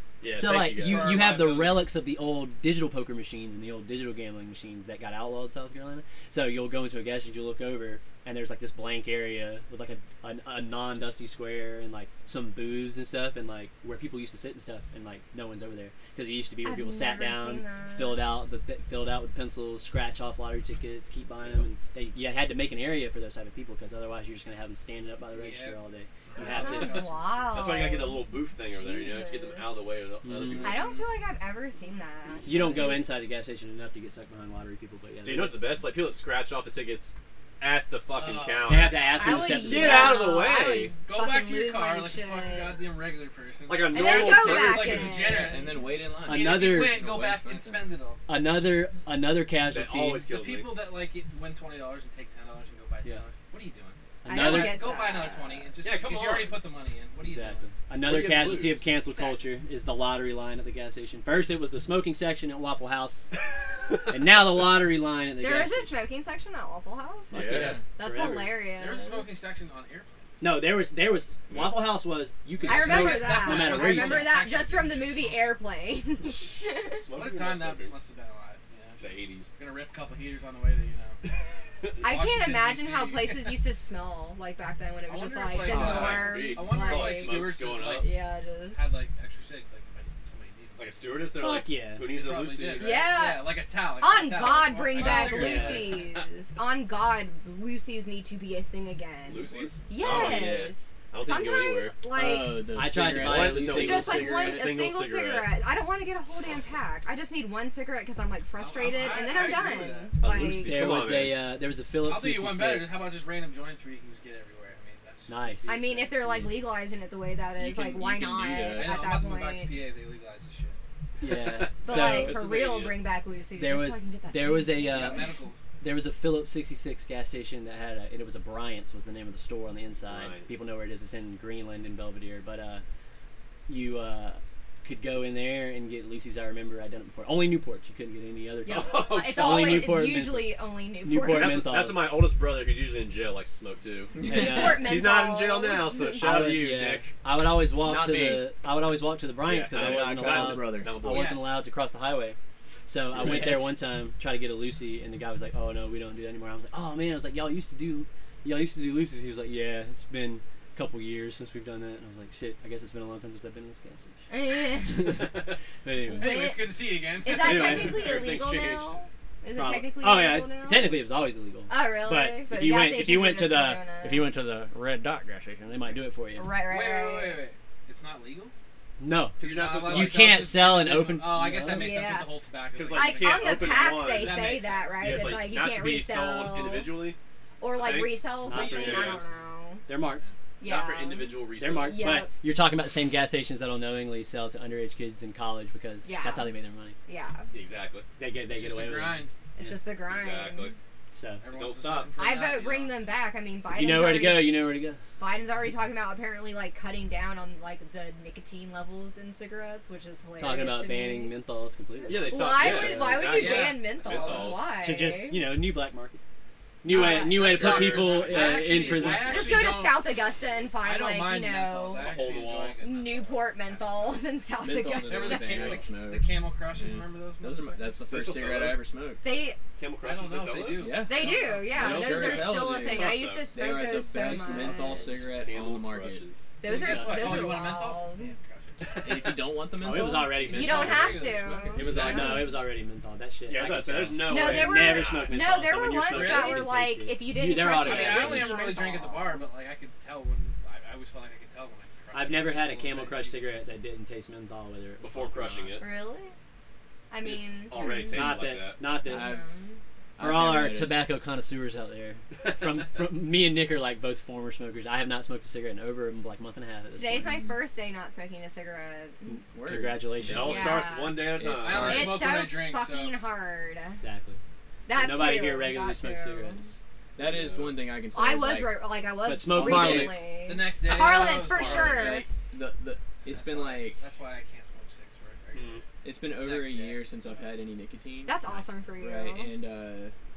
Yeah. So thank like guys. you, guys. you have the Liability. relics of the old digital poker machines and the old digital gambling machines that got outlawed in South Carolina. So you'll go into a gas station, you look over, and there's like this blank area with like a, a, a non dusty square and like some booths and stuff, and like where people used to sit and stuff, and like no one's over there because it used to be where I've people sat never seen down, that. filled out the filled out with pencils, scratch off lottery tickets, keep buying them, and they you had to make an area for those type of people because otherwise you're just gonna have them standing up by the register Yeah. all day. You have to. Sounds wild. That's why you gotta get a little booth thing over there, you know, to get them out of the way of the other Mm. people. I don't feel like I've ever seen that. You don't go inside the gas station enough to get sucked behind lottery people, but yeah. Dude, you know what's the best? Like people that scratch off the tickets at the fucking Oh. They have counter. to ask I him to would step to the Get yell. side. out of the I way. would Go back to fucking your lose car my like a shit. fucking goddamn regular person. Like a then normal go ticket. back Like in. a degenerate. And then wait in line. And if you Another- win, go Waste back my and time. spend it all. Another another That casualty. always The kills me. people that like it- win twenty dollars and take ten dollars and go buy ten Yeah. dollars. What are you doing? I don't another get go buy that. another twenty and just Yeah, come 'cause on. you already put the money in. What are you exactly. doing? Another What do you have to casualty lose? of cancel culture is the lottery line at the gas station. First, it was the smoking section at Waffle House, and now the lottery line at the There gas is a station. smoking section at Waffle House. Yeah. That's forever. hilarious. There's a smoking section on airplanes. No, there was there was Waffle House was you could I remember smoke that. no matter I where you remember sat. that just from the movie Airplane. Smoking What or a not time that smoking? must have been alive. The Oh, Yeah, just 80s. gonna rip a couple heaters on the way to you know. I can't Washington, imagine how DC. places used to smell like back then when it was I just wonder if, like the like, uh, norm. big I wonder if like- like smoke's stewards going just like up. yeah, just. had like extra shakes like if I- somebody needed. Like a stewardess, they're Fuck like, yeah. who needs a Probably Lucy? did, right? right? Yeah. yeah, like a towel. Like On a towel. God, Or- bring or a back cigarette. Lucy's. On God, Lucy's need to be a thing again. Lucy's? Oh, yeah. Yes. I don't think you go Sometimes, anywhere. Uh, like, oh, the I tried to cigarette- buy one at least single just like one a cigarette. single, Single cigarette. cigarette. I don't want to get a whole damn pack. I just need one cigarette because I'm like frustrated, I- and then I I'm agree done. with that. A Like, Lucy. There Come on, was a uh, there was a Phillips. I'll do you one better. 66. How about just random joints where you can just get everywhere? I mean, that's just- Nice. I mean, if they're like legalizing it the way that You is, can- like you why can do not that. I know, at I'm about that to move back to point? PA. They legalize this shit. yeah. But so like for Pennsylvania. real, bring back Lucy's. there just so I was can get that there was a Lucy's. Yeah, uh, medical. There was a Phillips 66 gas station that had a, and it was a Bryant's was the name of the store on the inside. Bryant's. People know where it is. It's in Greenland and Belvedere, but uh, you uh, could go in there and get Lucy's. I remember I'd done it before. Only Newport. You couldn't get any other. Yeah. Oh, it's only always Newport it's usually only Newport. Newport that's, menthols. that's what my oldest brother, who's usually in jail, likes to smoke too. And, uh, Newport He's not in menthols. jail now, so I shout out would- to you, yeah. Nick. I would always walk Not to me. the. I would always walk to the Bryant's because Yeah, I I'm wasn't not Kyle's allowed. brother. Not I my wasn't allowed to cross the highway. So I went there one time, tried to get a Lucy, and the guy was like, "Oh no, we don't do that anymore." I was like, "Oh man," I was like, "Y'all used to do, y'all used to do Lucy's." He was like, "Yeah, it's been a couple years since we've done that." And I was like, "Shit, I guess it's been a long time since I've been in this gas station." Eh. But anyway, Anyway, it's good to see you again. Is that Anyway, technically everything's illegal changed. now? Is it prob- technically oh yeah, illegal now? technically it was always illegal. Oh really? But, if the you gas went, if you stations went were just to the, doing it. if you went to the red dot gas station, they might do it for you. right, right, Wait, right. wait, wait, wait. It's not legal. No, Because you're not supposed to. you like, sell can't just- sell an There's no- open. Oh, I guess that makes sense Yeah. with the whole tobacco. 'Cause, thing. like, Like you can't on the open packs, one. they That say makes that, sense. right? yeah, it's it's like, like, you not can't to be resell sold individually. or like Thing? resell Not for something. I individual. don't know. They're marked. Yeah. Not for individual resale. They're marked, Yeah. but you're talking about the same gas stations that'll knowingly sell to underage kids in college because Yeah. that's how they make their money. Yeah. Exactly. They get they It's get just away a with it. grind. It's Yeah. just the grind. Exactly. So Everyone's Don't just stop. looking for I that, vote you bring know? them back. I mean, Biden's if you know where already, to go, you know where to go. Biden's already talking about apparently like cutting down on like the nicotine levels in cigarettes, which is hilarious. Talking about to banning me. menthols completely. Yeah, they stopped. Why yeah, would why would you ban exactly. menthols? Menthols. Why? So just you know, new black market, new way, Uh, new way to put sure. people uh, I actually- in prison. I Just actually go to don't- South Augusta and I find don't like mind you menthols. know I A actually whole enjoy wall. a good menthol. Newport menthols in South Menthols and Remember Augusta. the, Everything I camel, don't smoke. the camel crushes? Mm. Remember those? Those are my, motherfuckers? that's the They first still sell cigarette I those? ever smoked. They Camel I Crushes, don't they know if sell they those? do. Yeah, they do, yeah. They Those sure are as hell still a do. thing. I used to they smoke are the those best so much. menthol cigarette on Camel the market. Crushes. Those are Guess what? those Oh, are you want a menthol? wild. Yeah, crush it. And if you don't want them in, Oh, it was already menthol. You don't have to. Smoking. It was all, Yeah. no, it was already menthol. That shit. Yeah, I was I about to say, could there's tell. no, No, way. there I've were- never smoked menthol. No, there so were when you're ones smoking that it, were you can like, taste it. if you didn't they're crush I it, mean, it automatic. I would only be ever really drank at the menthol. bar, but like I could tell when I, I always felt like I could tell when I uh, crushed I've it. never had a Just little Camel bit. Crush cigarette that didn't taste menthol, whether it was before or not. crushing it. Really? I It's mean, hmm. already tastes Not like that, that. not that. I've- For all our tobacco connoisseurs out there, from from me and Nick are like both former smokers. I have not smoked a cigarette in over like a month and a half. At this Today's point. my first day not smoking a cigarette. It Congratulations. all Yeah. starts one day at a It's- time. I only Alright. It's smoke so when I drink. fucking So hard. Exactly. That Nobody too, here regularly that smokes too. cigarettes. That is one thing I can say. I is, was like, re- like I was But smoke recently. parliaments. the next day. Parliaments I for was- sure. that's- The, the, it's been like Mm-hmm. That's why I can't smoke six right. Mm. it's been over Next a day. year since I've had any nicotine. That's awesome for you. right and uh